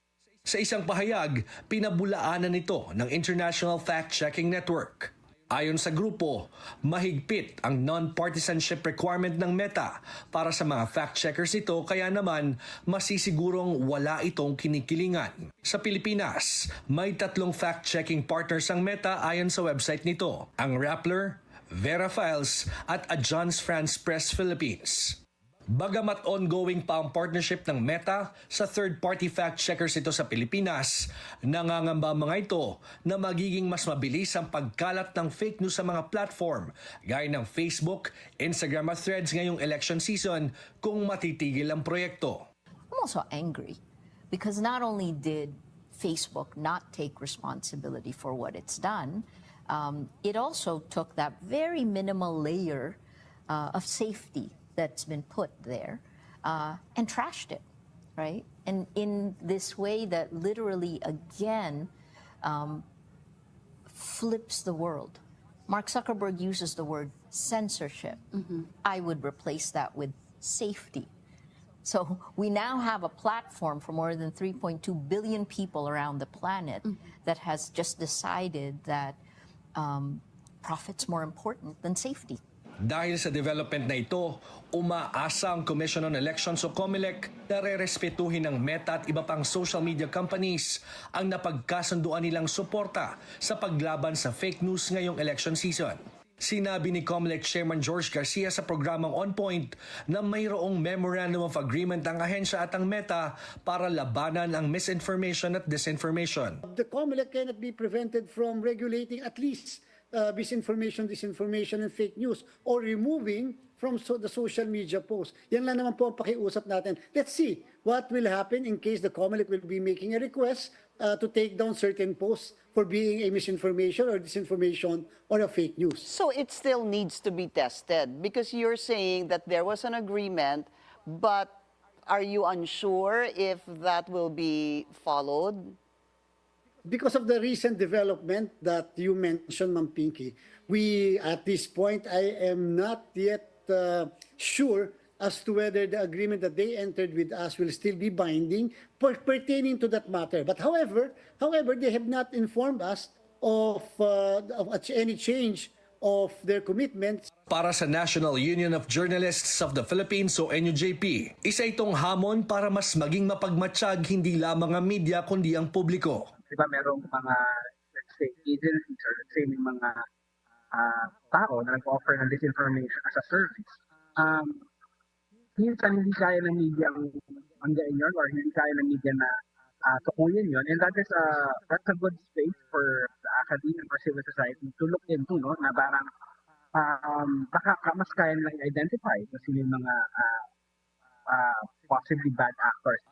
Sa isang pahayag, pinabulaanan nito ng International Fact-Checking Network. Ayon sa grupo, mahigpit ang non-partisanship requirement ng Meta para sa mga fact-checkers ito kaya naman masisigurong wala itong kinikilingan. Sa Pilipinas, may tatlong fact-checking partners ang Meta ayon sa website nito, ang Rappler, Verifiles at Agence France Press Philippines. Bagamat ongoing pa ang partnership ng Meta sa third-party fact-checkers ito sa Pilipinas, nangangamba mga ito na magiging mas mabilis ang pagkalat ng fake news sa mga platform gaya ng Facebook, Instagram at Threads ngayong election season kung matitigil ang proyekto. I'm also angry because not only did Facebook not take responsibility for what it's done, um, it also took that very minimal layer uh, of safety that's been put there uh, and trashed it, right? And in this way that literally, again, um, flips the world. Mark Zuckerberg uses the word censorship. I would replace that with safety. So we now have a platform for more than 3.2 billion people around the planet that has just decided that um, profit's more important than safety. Dahil sa development na ito, umaasa ang Commission on Elections o COMELEC na re-respetuhin ng Meta at iba pang social media companies ang napagkasunduan nilang suporta sa paglaban sa fake news ngayong election season. Sinabi ni COMELEC Chairman George Garcia sa programang On Point na mayroong Memorandum of Agreement ang ahensya at ang Meta para labanan ang misinformation at disinformation. The COMELEC cannot be prevented from regulating at least uh, misinformation, disinformation, and fake news or removing from so, the social media posts. Yan lang naman po ang pakiusap natin. Let's see what will happen in case the COMELEC will be making a request uh, to take down certain posts for being a misinformation or disinformation or a fake news. So it still needs to be tested because you're saying that there was an agreement, but are you unsure if that will be followed? Because of the recent development that you mentioned, Ma'am Pinky, we, at this point, I am not yet uh, sure as to whether the agreement that they entered with us will still be binding per- pertaining to that matter. But however, however, they have not informed us of, uh, of any change of their commitments Para sa National Union of Journalists of the Philippines o NUJP, isa itong hamon para mas maging mapagmatsyag hindi lamang ang media kundi ang publiko. Di ba merong mga let's say agencies or let's say may mga ah, tao na nag-offer ng disinformation as a service. Um, minsan hindi kaya ng media ang anggain yun or hindi kaya ng media na uh, tukuyin yun. And that is a, that's a good space for the academia or civil society to look into, no? Na parang um, baka ka- mas kaya nilang identify kung sino yung mga ah, ah, possibly bad actors